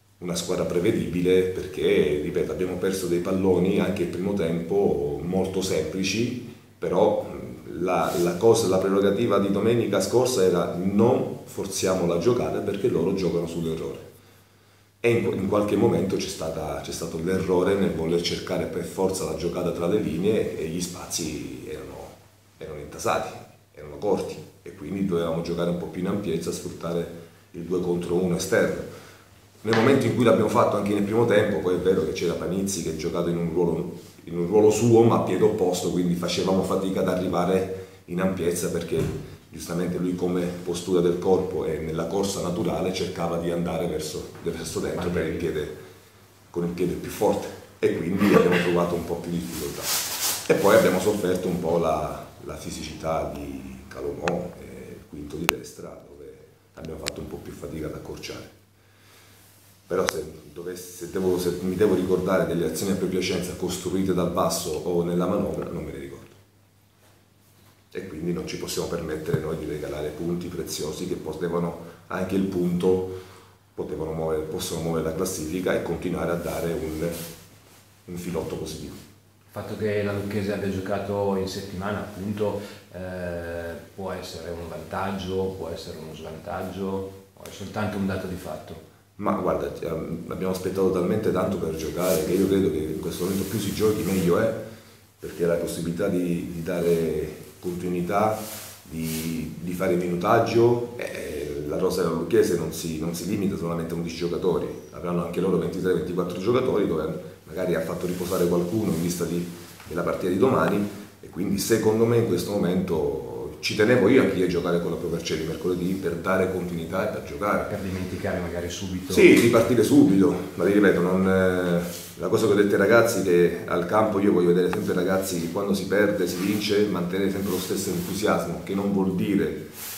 una squadra prevedibile perché, ripeto, abbiamo perso dei palloni anche il primo tempo molto semplici, però la, la, cosa, la prerogativa di domenica scorsa era non forziamo la giocata perché loro giocano sull'errore. E in, qualche momento c'è, stata, c'è, stato l'errore nel voler cercare per forza la giocata tra le linee e gli spazi erano, erano intasati, erano corti. E quindi dovevamo giocare un po' più in ampiezza, sfruttare il 2 contro 1 esterno. Nel momento in cui l'abbiamo fatto anche nel primo tempo, poi è vero che c'era Panizzi che ha giocato in un ruolo, in un ruolo suo ma a piede opposto, quindi facevamo fatica ad arrivare in ampiezza perché giustamente lui come postura del corpo e nella corsa naturale cercava di andare verso, verso dentro per il piede, con il piede più forte. E quindi abbiamo trovato un po' più di difficoltà. E poi abbiamo sofferto un po' la, la fisicità di Calomò, il quinto di destra, dove abbiamo fatto un po' più fatica ad accorciare. Però se, dovessi, se, devo, se, mi devo ricordare delle azioni a piacenza costruite dal basso o nella manovra non me le ricordo e quindi non ci possiamo permettere noi di regalare punti preziosi che potevano anche il punto muovere, possono muovere la classifica e continuare a dare un, un filotto positivo il fatto che la Lucchese abbia giocato in settimana appunto eh, può essere un vantaggio, può essere uno svantaggio o è soltanto un dato di fatto? Ma guarda, ehm, abbiamo aspettato talmente tanto per giocare che io credo che in questo momento più si giochi meglio è, perché la possibilità di, di dare continuità, di, di fare minutaggio, eh, la rosa della Lucchese non si, non si limita solamente a 11 giocatori, avranno anche loro 23-24 giocatori dove magari ha fatto riposare qualcuno in vista di, della partita di domani. E quindi secondo me in questo momento ci tenevo io anche io a giocare con la Pro Vercelli mercoledì per dare continuità e per giocare. Per dimenticare magari subito. Sì, ripartire subito, ma vi ripeto, non, eh, la cosa che ho detto ai ragazzi è che al campo io voglio vedere sempre ragazzi che quando si perde, si vince, mantenere sempre lo stesso entusiasmo, che non vuol dire